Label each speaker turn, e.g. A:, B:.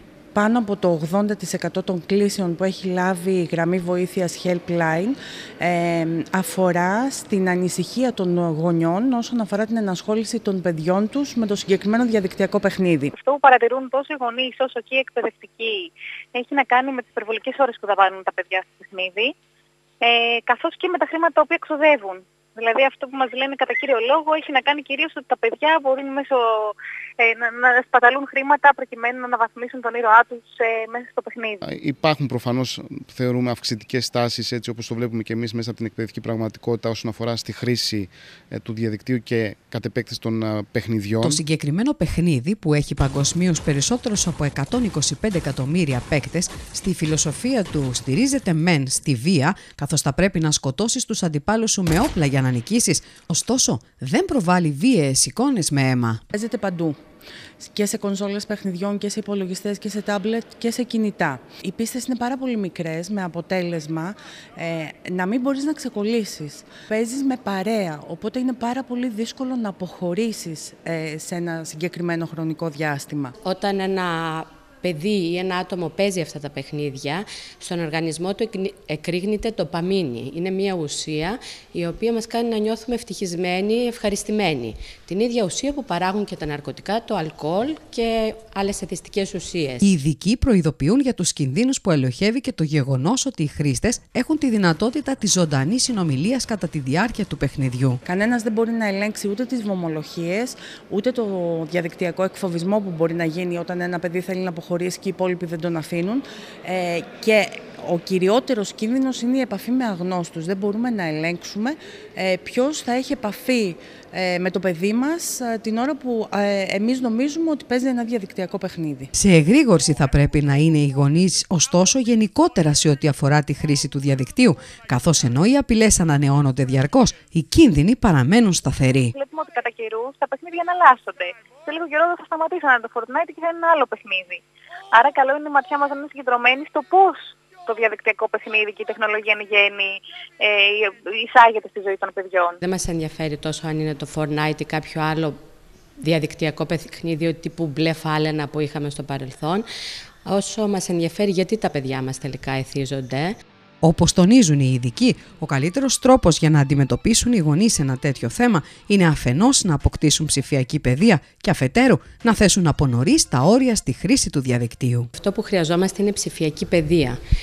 A: πάνω από το 80% των κλήσεων που έχει λάβει η γραμμή βοήθειας Helpline ε, αφορά στην ανησυχία των γονιών όσον αφορά την ενασχόληση των παιδιών τους με το συγκεκριμένο διαδικτυακό παιχνίδι.
B: Αυτό που παρατηρούν τόσο οι γονείς όσο και οι εκπαιδευτικοί έχει να κάνει με τις υπερβολικές ώρες που δαπάνουν τα παιδιά στο παιχνίδι ε, καθώς και με τα χρήματα τα οποία εξοδεύουν. Δηλαδή αυτό που μας λένε κατά κύριο λόγο έχει να κάνει κυρίως ότι τα παιδιά μπορούν μέσω, ε, να, να σπαταλούν χρήματα προκειμένου να αναβαθμίσουν τον ήρωά τους ε, μέσα στο παιχνίδι.
C: Υπάρχουν προφανώς, θεωρούμε, αυξητικές τάσεις έτσι όπως το βλέπουμε και εμείς μέσα από την εκπαιδευτική πραγματικότητα όσον αφορά στη χρήση ε, του διαδικτύου και κατ' επέκταση των ε, παιχνιδιών.
D: Το συγκεκριμένο παιχνίδι που έχει παγκοσμίως περισσότερους από 125 εκατομμύρια παίκτες, στη φιλοσοφία του στηρίζεται μεν στη βία, καθώς θα πρέπει να σκοτώσεις τους αντιπάλους σου με όπλα για να νικήσεις. Ωστόσο, δεν προβάλλει βίαιες εικόνες με αίμα.
A: Παίζεται παντού και σε κονσόλες παιχνιδιών και σε υπολογιστές και σε τάμπλετ και σε κινητά. Οι πίστες είναι πάρα πολύ μικρές με αποτέλεσμα ε, να μην μπορείς να ξεκολλήσεις. Παίζεις με παρέα, οπότε είναι πάρα πολύ δύσκολο να αποχωρήσεις ε, σε ένα συγκεκριμένο χρονικό διάστημα.
E: Όταν ένα παιδί ή ένα άτομο παίζει αυτά τα παιχνίδια, στον οργανισμό του εκρήγνεται το παμίνι. Είναι μια ουσία η οποία μας κάνει να νιώθουμε ευτυχισμένοι, ευχαριστημένοι. Την ίδια ουσία που παράγουν και τα ναρκωτικά, το αλκοόλ και άλλες εθιστικές ουσίες.
D: Οι ειδικοί προειδοποιούν για τους κινδύνους που ελοχεύει και το γεγονός ότι οι χρήστες έχουν τη δυνατότητα της ζωντανής συνομιλίας κατά τη διάρκεια του παιχνιδιού.
A: Κανένας δεν μπορεί να ελέγξει ούτε τις βομολογίες, ούτε το διαδικτυακό εκφοβισμό που μπορεί να γίνει όταν ένα παιδί θέλει να αποχωρήσει και οι υπόλοιποι δεν τον αφήνουν. Ε, και ο κυριότερος κίνδυνος είναι η επαφή με αγνώστους. Δεν μπορούμε να ελέγξουμε ε, ποιος θα έχει επαφή ε, με το παιδί μας ε, την ώρα που ε, εμείς νομίζουμε ότι παίζει ένα διαδικτυακό παιχνίδι.
D: Σε εγρήγορση θα πρέπει να είναι οι γονείς, ωστόσο γενικότερα σε ό,τι αφορά τη χρήση του διαδικτύου, καθώς ενώ οι απειλές ανανεώνονται διαρκώς, οι κίνδυνοι παραμένουν σταθεροί.
B: Βλέπουμε ότι κατά καιρού τα παιχνίδια αναλλάσσονται. Σε λίγο καιρό θα σταματήσουν το Fortnite και θα είναι ένα άλλο παιχνίδι. Άρα καλό είναι η ματιά μας να είναι συγκεντρωμένη στο πώς το διαδικτυακό παιχνίδι και η τεχνολογία εν γέννη ε, εισάγεται στη ζωή των παιδιών.
E: Δεν μας ενδιαφέρει τόσο αν είναι το Fortnite ή κάποιο άλλο διαδικτυακό παιχνίδι τύπου μπλε φάλαινα που είχαμε στο παρελθόν, όσο μας ενδιαφέρει γιατί τα παιδιά μας τελικά εθίζονται.
D: Όπως τονίζουν οι ειδικοί, ο καλύτερος τρόπος για να αντιμετωπίσουν οι γονείς ένα τέτοιο θέμα είναι αφενός να αποκτήσουν ψηφιακή παιδεία και αφετέρου να θέσουν από νωρίς τα όρια στη χρήση του διαδικτύου.
E: Αυτό που χρειαζόμαστε είναι ψηφιακή παιδεία.